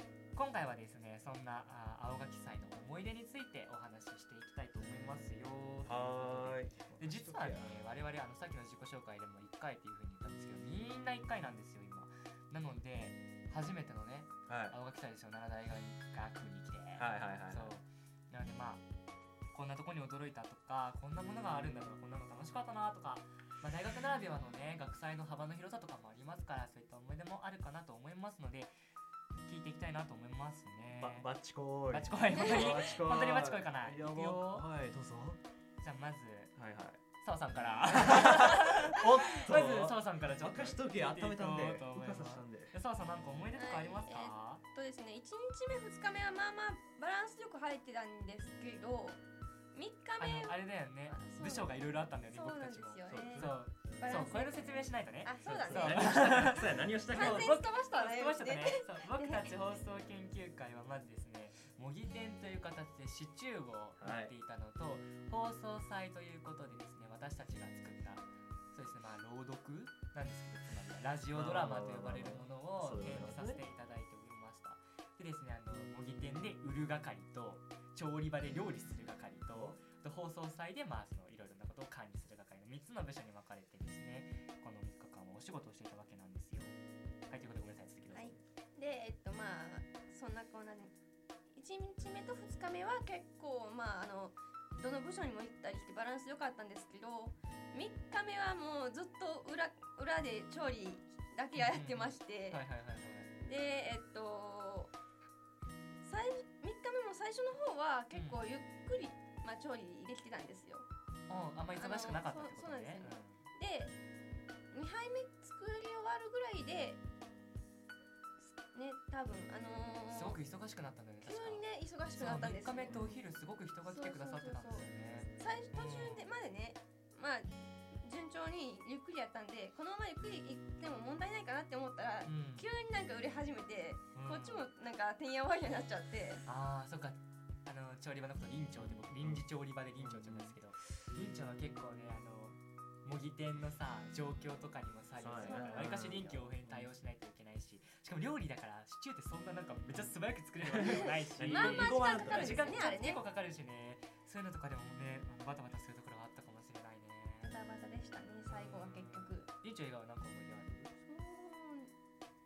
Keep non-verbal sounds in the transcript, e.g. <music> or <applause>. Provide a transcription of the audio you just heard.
今回はですねそんなあー青垣祭の思い出についてお話ししていきたいと思いますよはーいで実はね我々あのさっきの自己紹介でも1回っていうふうに言ったんですけどみんな1回なんですよ今なので初めてのねはい青垣祭ですよ奈良大学に来てはいはいはいはいそうなのでまあこんなとこに驚いたとかこんなものがあるんだとかこんなの楽しかったなとか、まあ、大学ならではのね学祭の幅の広さとかもありますからそういった思い出もあるかなと思いますので聞いていきたいなと思いますねばバッチコーイバチコイ <laughs> 本当にバチコイ本当にバチコイかなやばいくよはいどうぞじゃあまずはいはい澤さんからおっとまず澤さんからちょっと沸かしとき温めたん聞いていでこうと浮思いかますさせたんで澤さんなんか思い出とかありますか、とですね1日目2日目はまあまあバランスよく晴れてたんですけど3日あのあれだよねあそう部署がいろいろあったんだよねそう僕たなんでちすもよねそう目そうバランスこれの説明しないとねあそうだそうねそうや何をしたか完全に飛ばしたそうね飛ばしちゃったね。そう僕たち放送研究会はまずですね、模擬店という形でシチューを売っていたのと、放送祭ということでですね、私たちが作ったそうですね、まあ朗読なんですけど、つまりラジオドラマと呼ばれるものあをーそう提で供すさねせていただいておりました。でですね、あの模擬店で売る係と調理場で料理する係と。あと放送祭でまあそのいろいろなことを管理する係の3つの部署に分かれてですねこの3日間はお仕事をしていたわけなんですよ。はいということでごめんなさい続きどうぞはいでえっとまあそんなこんなで1日目と2日目は結構まああのどの部署にも行ったりしてバランス良かったんですけど3日目はもうずっと裏裏で調理だけやってまして、はいはいはいはい。でえっと最3日目も最初の方は結構ゆっくり、まあ、調理できてたんですようん、あんまり忙しくなかったってことあのそうそうなんですねよ。ねで2杯目作り終わるぐらいでね多分あうんのーすごく忙しくなったんだよね。急確かにね忙しそうくなったんです3日よ目とお昼すごく人が来てくださってたんですよね。最初途中でまでねまあ順調にゆっくりやったんでこのままゆっくり行っても問題ないかなって思ったら、うん急になんか売れ始めて、うんこっちもなんかてんやわんやになっちゃってああ、そっか。あの調理場のこと臨調って僕臨時調理場で臨調って言うんですけど、臨調は結構ねあの模擬店のさ状況とかにも左右するからそうねわりかし臨機応変に対応しないといけないし、しかも料理だからシチューってそんななんかめっちゃ素早く作れるわけでもないし何。まあまあ時間かか時間ねるんですよねあれ結ね構かかるしねそういうのとかでもねあのバタバタするところはあったかもしれないバねタバタでしたね最後は結局りんちゃん以外は何か思い出ある